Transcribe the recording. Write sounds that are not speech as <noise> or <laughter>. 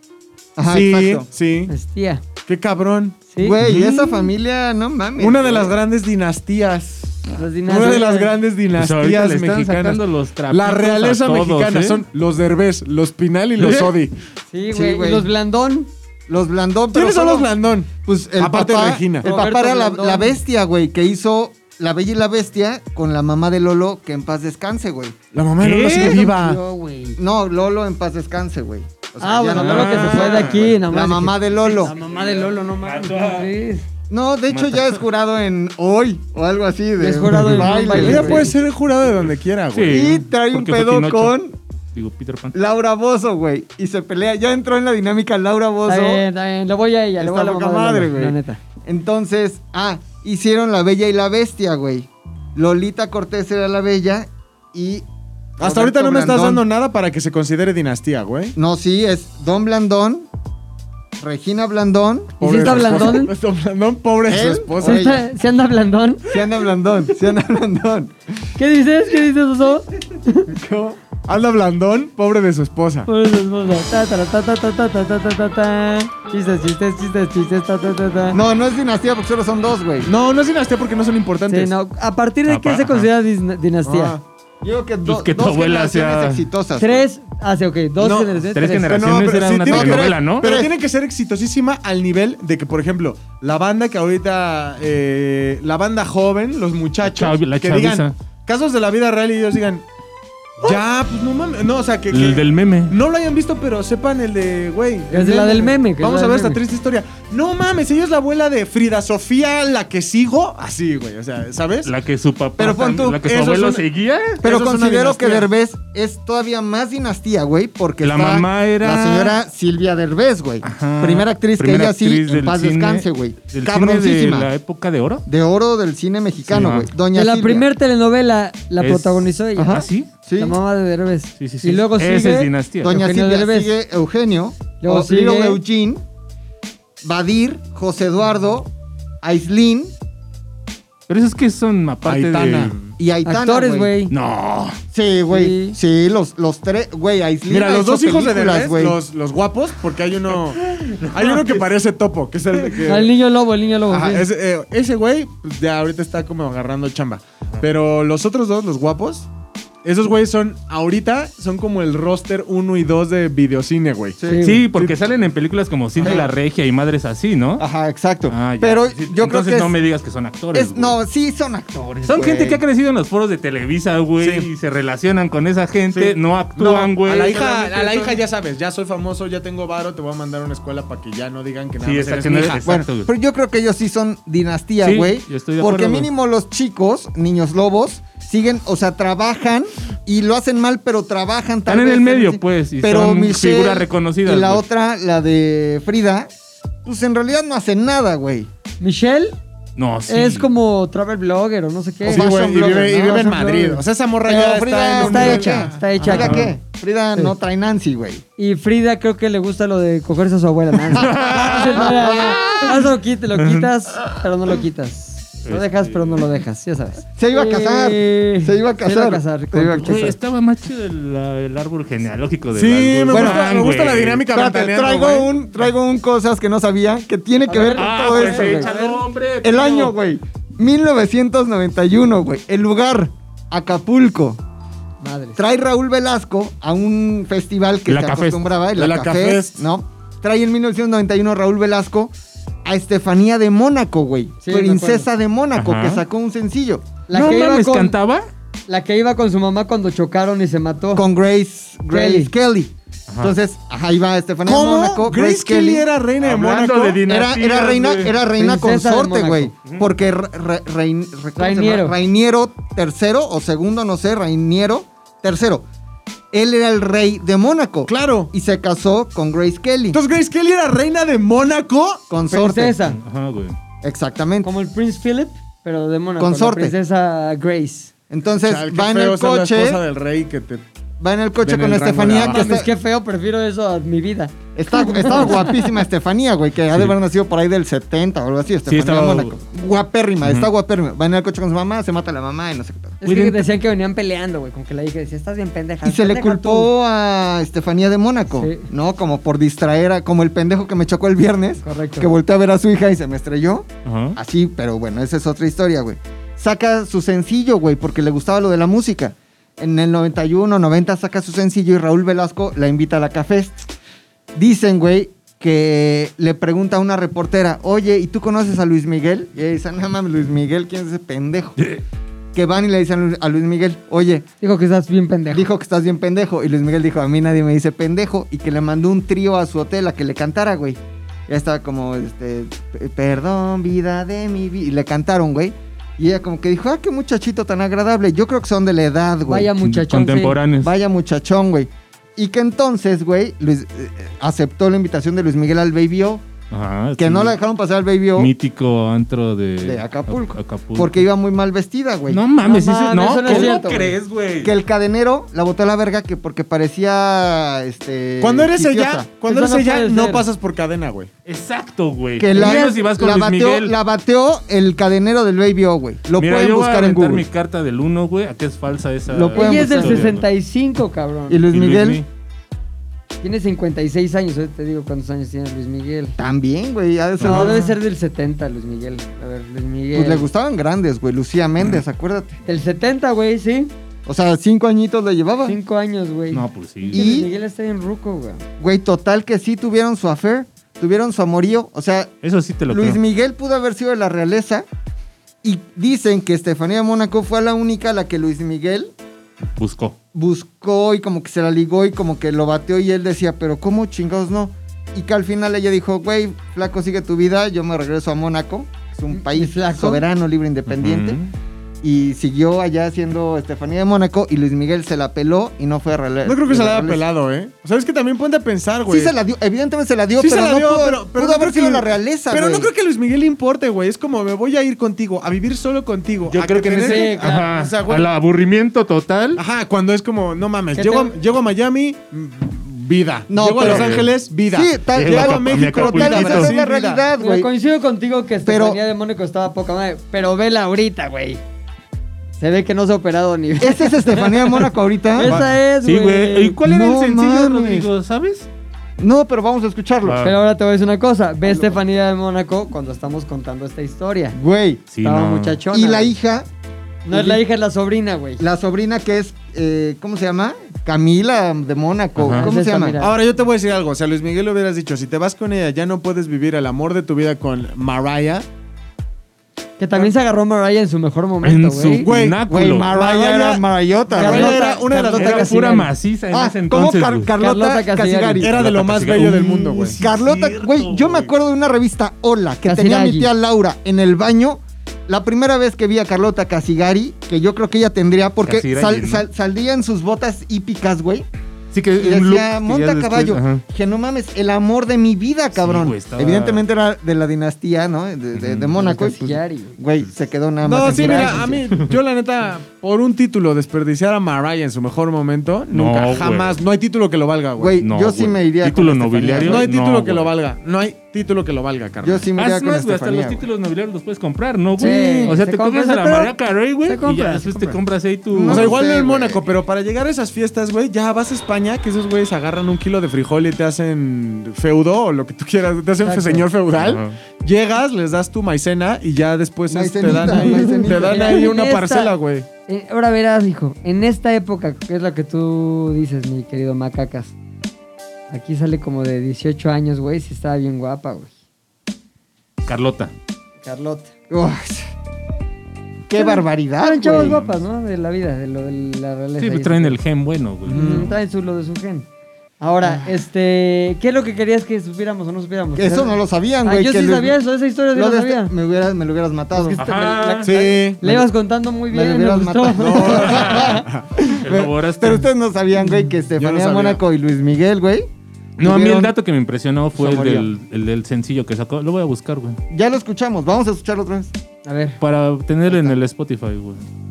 Ajá, sí, exacto. sí. Es tía. Qué cabrón. Sí. Güey, esa familia, no mames. Una de güey. las grandes dinastías. Las Una de las dinastías. grandes Pues ahorita dinastías le están mexicanas. sacando los trapitos La realeza a todos, mexicana ¿eh? son los Derbez, los Pinal y los ¿Eh? Odi. Sí, Sí, güey. güey. y los Blandón. Los Blandón. pero ¿Quiénes son solo- los Blandón? Pues el Aparte de papá, Regina. El papá Roberto era la, Blandón. la bestia, güey, que hizo La Bella y la Bestia con la mamá de Lolo, que en paz descanse, güey. La mamá de Lolo ¿Qué? sigue viva. Yo, güey. No, Lolo en paz descanse, güey. O sea, ah, ya bueno, no- no lo que se fue de aquí. nada más La de mamá que- de Lolo. La mamá de Lolo, no mames. Mató a- ¿cómo crees? No, de hecho ya es jurado en hoy o algo así. De Es jurado en baile, un baile, güey. Ella puede ser el jurado de donde quiera, güey. Sí, Pues, Y trae un porque fue pedo Pinocho. con Digo, Peter Pan. Laura Bozo, güey. Y se pelea. Ya entró en la dinámica Laura Bozo. Está bien, está bien. Le voy a ella, le voy Está a la poca mamá de madre, Lolo, güey. La neta. Entonces, ah, hicieron La Bella y la Bestia, güey. Lolita Cortés era la Bella y. Roberto Hasta ahorita no me estás Blandón. dando nada para que se considere dinastía, güey. No, sí, es Don Blandón, Regina Blandón. ¿Y si Pobre está de su esposa. <laughs> Blandón? Está Blandón, pobre de su ¿Él? esposa. ¿Se, está- se anda Blandón? Sí anda Blandón, sí anda Blandón. ¿Qué dices? ¿Qué dices, Oso? Anda Blandón, pobre de su esposa. Por eso es moda. Ta, ta, ta, ta, ta, ta, ta, ta, ta, ta. Chistes, chistes, chistes, chistes, ta, ta, ta, ta. No, no es dinastía porque solo son dos, güey. No, no es dinastía porque no son Sí, importantes. no. ¿A partir de Apa, qué se ajá. considera dis- dinastía? Ah. Yo creo que, do- Pues que tu dos abuela sea- generaciones exitosas. Tres. Ah, sí, ok. Dos No, generaciones. Tres generaciones Pero no, pero era sí una tiene que- telenovela, ¿no? Pero tiene que ser exitosísima al nivel de que, por ejemplo, la banda que ahorita. eh, la banda joven, los muchachos. La chav- la que chaviza. digan casos de la vida real y ellos digan. Ya, pues no mames. No, o sea, que. que- El del meme. No lo hayan visto, pero sepan el de, güey. Es de la del meme, que es Vamos la a ver del esta meme. triste historia. No mames, ella es la abuela de Frida Sofía, la que sigo. Así, güey. O sea, ¿sabes? La que su papá. Pero pon también- tú, la que su eso es abuelo una- seguía. Pero Eso es una considero que dinastía. Derbez es todavía más dinastía, güey, porque La está mamá era- la señora Silvia Derbez, güey. Ajá. Primera actriz Primera que ella actriz sí, en del paz cine- descanse, güey. del cine de Cabroncísima. la De, época de oro. oro del cine mexicano, Sí, güey. ah. Doña De la Silvia. primera telenovela la Es- protagonizó ella. Ajá. ¿Ah, sí? Sí. La mamá de Derbez. Sí, sí, sí. Y luego Esa sigue es dinastía. Doña Eugenio Silvia Derbez. sigue Eugenio, Luego o- Little sigue- Eugene, Badir, José Eduardo, Aislin Pero esos que son aparte Aitana. de. y Aitana, Actores, güey. No. Sí, güey. Sí. Sí. los, los tres, güey, Aislin Mira, ha los hecho dos hijos de películas, Derbez, güey. los, los guapos, porque hay uno. Hay uno que parece topo, que es el que. Ah, El niño lobo, el niño lobo. Ajá, sí. ese, eh, ese güey, pues, ya ahorita está como agarrando chamba. Pero los otros dos, los guapos, esos güeyes son, ahorita, son como el roster 1 y 2 de videocine, güey. Sí, Sí, porque salen en películas como Cindy la Regia y Madres así, ¿no? Ajá, exacto. Ah, ya. Pero Sí, yo creo Entonces que es- no me digas que son actores. es- güey. no, sí son actores. Son güey. gente que ha crecido en los foros de Televisa, güey, y se relacionan con esa gente, no actúan, güey. Pues, a la hija, solamente a la son- hija ya sabes, ya soy famoso, ya tengo varo, te voy a mandar a una escuela para que ya no digan que nada Sí, más exacto, eres mi no- hija. Bueno, exacto, güey. pero yo creo que ellos sí son dinastía, Sí, güey. yo estoy de porque acuerdo, güey. mínimo los chicos, niños lobos, siguen, o sea, trabajan y lo hacen mal, pero trabajan Están en el medio, pues, y son figuras reconocidas, Y la güey. otra, la de Frida, pues en realidad no hacen nada, güey. Michelle No, sí. es como travel blogger o no sé pues, qué. Sí, güey, y vive, y ¿no? vive en Son Madrid. blogger. O sea, esa morra Pero ya está, Frida en un está nivel- hecha, está hecha. ¿Frida cabrón. qué? Frida Sí. no trae Nancy, güey. Y Frida creo que le gusta lo de cogerse a su abuela. <laughs> ¿no? No, no, no. Eso quit- lo quitas, pero no lo quitas. Lo Este, dejas, pero no lo dejas, ya sabes. Se iba a casar, Eh, se iba a Se iba a casar, casar. se con iba a tu Güey, chica. estaba más chido el, el árbol genealógico de Sí, me gusta, me gusta la dinámica Espérate, ventaneando, traigo güey. un, traigo un cosas que no sabía que tiene que A ver, ver, con Ah, todo pues esto. güey. échalo, hombre. El tío. año, güey. 1991, güey. El lugar, Acapulco. Madre. Trae Raúl Velasco a un festival que La se Cafest. acostumbraba, el La La Cafest, Cafest. ¿no? Trae en 1991 Raúl Velasco a Estefanía de Mónaco, güey. Sí, me princesa de Mónaco, Ajá. que sacó un sencillo. La, no que iba mames, con, cantaba. la que iba con su mamá cuando chocaron y se mató. Con Grace, Grace Kelly. Kelly. Entonces, ajá, ahí va Estefanía de Mónaco. ¿Cómo? Grace Kelly era reina de Hablando Mónaco. de din- Era, era Dinastías, reina, güey. era reina Princesa de consorte, Mónaco. güey. Porque Ra- Ra- Rein- Ra- ¿cómo se llama? Rainiero. Rainiero tercero o segundo, no sé, Rainiero tercero. Él era el rey de Mónaco. Claro. Y se casó con Grace Kelly. Entonces Grace Kelly era reina de Mónaco. consorte. princesa. Ajá, güey. Exactamente. Como el Prince Philip, pero de Mónaco. Consorte. La princesa Grace. Entonces Chal, qué va en feo el ser la coche. esposa del rey que te... Va en el coche Ven con el rango Estefanía, la que baja. Mames, está, qué feo, prefiero eso a mi vida. está- <laughs> estaba guapísima Estefanía, güey, que ha de haber nacido por ahí del 70 o algo así. Estefanía estaba- Mónaco. Guapérrima, está guapérrima. Va en el coche con su mamá, se mata a la mamá y no sé qué tal. Es que decían que venían peleando, güey. Como que la hija decía, estás bien pendeja. Y se le pendeja tú". culpó a Estefanía de Mónaco, Sí. ¿no? Como por distraer a, como el pendejo que me chocó el viernes, Correcto. que volteó a ver a su hija y se me estrelló. Ajá. Así, pero bueno, esa es otra historia, güey. Saca su sencillo, güey, porque le gustaba lo de la música. En el 91, 90 saca su sencillo y Raúl Velasco la invita a la Cafest. Dicen, güey, que le pregunta a una reportera, oye, ¿y tú conoces a Luis Miguel? Y ella dice, no mames, Luis Miguel, ¿quién es ese pendejo? que van y le dicen a Lu- a Luis Miguel, oye, Dijo que estás bien pendeja. Dijo que estás bien pendejo. Y Luis Miguel dijo, a mí nadie me dice pendejo. Y que le mandó un trío a su hotel a que le cantara, güey. Ya estaba como, este, "P- perdón, vida de mi vida. Y le cantaron, güey. Y ella como que dijo, ah, qué muchachito tan agradable. Yo creo que son de la edad, güey. Vaya muchachón. Contemporáneos. Vaya muchachón, güey. Y que entonces, güey, Luis, eh, aceptó la invitación de Luis Miguel al Baby O. Ajá, Que sí. no la dejaron pasar al Baby O Mítico antro de, de Acapulco, Ac- Acapulco. Porque iba muy mal vestida, güey. No mames, No eso- mames, no, eso no es ¿cómo cierto, güey. crees, güey? Que el cadenero la botó a la verga que porque parecía, este... Cuando eres chiciosa. ella, cuando Eso eres no ella, puede no ser. pasas por cadena, güey. Exacto, güey. Que la, Menos si vas con la Luis bateó, Miguel. la bateó el cadenero del Baby O, güey. Lo Mira, pueden yo voy a buscar en aventar Google. mi carta del 1, güey. ¿A qué es falsa esa? Lo pueden Ella es del historia, güey? 65, cabrón. Y Luis Y Miguel Tiene 56 años, ahorita te digo cuántos años tiene Luis Miguel. también, güey. ha de ser- No, debe ser del 70, Luis Miguel. A ver, Luis Miguel. Pues le gustaban grandes, güey. Lucía Méndez, acuérdate. Del 70, güey, sí. O sea, cinco añitos le llevaba. Cinco años, güey. No, pues sí. Y- Pues, Luis Miguel está bien ruco, güey. Güey, total que sí tuvieron su affair, tuvieron su amorío. O sea, Eso sí te lo Luis creo. Miguel pudo haber sido de la realeza. Y dicen que Estefanía de Mónaco fue la única a la que Luis Miguel Buscó. buscó y como que se la ligó y como que lo bateó y él decía, pero ¿cómo chingados no? Y que al final ella dijo, güey, flaco, sigue tu vida, yo me regreso a Mónaco, es un país flaco? soberano, libre, independiente. Y siguió allá siendo Estefanía de Mónaco y Luis Miguel se la peló y no fue a rela- No creo que se la haya reales. pelado, ¿eh? O sea, es que también ponte a pensar, güey. Sí se la dio, evidentemente se la dio, Sí pero se la no dio, pudo, pero, pero pudo no haber creo que sido Lu- la realeza, Pero no güey. creo que a Luis Miguel le importe, güey. Es como, me voy a ir contigo, a vivir solo contigo. Yo a creo que en tener- ese. Sí, claro. ajá, O sea, güey. al aburrimiento Ah, total. Ajá, cuando es como, no mames, ¿Qué llego, a, te- llego a Miami, mm, vida. No, llego pero- a Los Ángeles, vida. Sí, tal- Llego tal- a México, tal- Acapulquito. esa es Sí, la vida. realidad, Güey, güey. coincido contigo que Pero- Estefanía de Mónaco estaba poca madre, pero vela ahorita, güey. Se ve que no se ha operado ni... Esa es este- Estefanía de Mónaco <laughs> ahorita. Esa es, Sí, güey. ¿Y cuál era No el sencillo, mames. Rodrigo? ¿Sabes? No, pero vamos a escucharlo. Ah. Pero ahora te voy a decir una cosa. Ve Estefanía de Mónaco cuando estamos contando esta historia. Güey. Sí, Estaba no. muchachona. Y la hija No es la hija, es la sobrina, güey. La sobrina que es, eh, ¿cómo se llama? Camila de Mónaco. Ajá. ¿Cómo Es se esta, llama? mira. Ahora yo te voy a decir algo, o sea, Luis Miguel le hubieras dicho, si te vas con ella, ya no puedes vivir el amor de tu vida con Mariah. Que también se agarró Mariah en su mejor momento, en su güey. Güey, Güey, pináculo. Mariah era Mariah- Marayota. Mariah güey. era una de las- Era Casillas. pura maciza en Ah, ese ¿cómo entonces. Car- güey. Carlota, Carlota Casigari? Casigari. Era de lo más Casigari. bello del mundo, Uh, güey. sí, Carlota, cierto, güey, yo me güey. acuerdo de una revista Hola que Casigari. tenía mi tía Laura en el baño. La primera vez que vi a Carlota Casigari, que yo creo que ella tendría, porque Casigari, sal- ¿no? sal- saldría en sus botas hípicas, güey. Sí, que Y un look que decía, ya monta después- caballo. ajá. Que no mames, el amor de mi vida, cabrón. güey, estaba- Evidentemente era de la dinastía, ¿no? De, de- de Mónaco. y pues, Casigari, güey. Güey, se quedó nada más. No, en sí, Francia. mira, a mí, yo la neta, por un título desperdiciar a Mariah en su mejor momento, nunca, güey. jamás. No hay título que lo valga, güey. Güey, No, yo sí güey. me iría Título con Estefanía. nobiliario. No hay título no, que lo güey. valga. No hay título que lo valga, Yo carnal. sí me iría Haz con Ah, más, güey, hasta Estefanía. los güey. títulos nobiliarios los puedes comprar, ¿no, güey? Sí, o sea, se te compra, compras a la pero- Mariah Carey, se güey, y compra, ya se después te compra. compras ahí tu... No o sea, lo igual sé, no en güey. Mónaco, pero para llegar a esas fiestas, güey, ya vas a España, que esos güeyes agarran un kilo de frijol y te hacen feudo o lo que tú quieras, te hacen Exacto. señor feudal. Ajá. Llegas, les das tu maicena y ya después es- te dan Maicenita, ahí, maicenita. te dan Mira, ahí en una esta- parcela, güey. Eh, ahora verás, hijo, en esta época, que es la que tú dices, mi querido Macacas, aquí sale como de 18 años, güey, si estaba bien guapa, güey. Carlota. Carlota. Uf, qué barbaridad. Eran chavos güey. guapas, ¿no? De la vida, de lo de la realeza. Sí, y pues eso. traen el gen bueno, güey. Mm, traen su, lo de su gen. Ahora, este, ¿qué es lo que querías que supiéramos o no supiéramos? Ah. Eso no lo Ah, sabían, güey. yo que sí lo- sabía eso, esa historia sí lo la de este- sabía. me, hubiera- me lo hubieras matado. Es que Ajá. Sí. Le ibas contando muy Me lo bien, me hubieras gustó. matado. Elaboraste. Pero <laughs> ustedes no sabían, güey, que Estefanía sabía. Mónaco y Luis Miguel, güey. No, a mí tuvieron- el dato que me impresionó fue el Saboría. del, el del sencillo que sacó. Lo voy a buscar, güey. Ya lo escuchamos. Vamos a escucharlo otra vez. <laughs> A ver. Para tener en el Spotify, güey.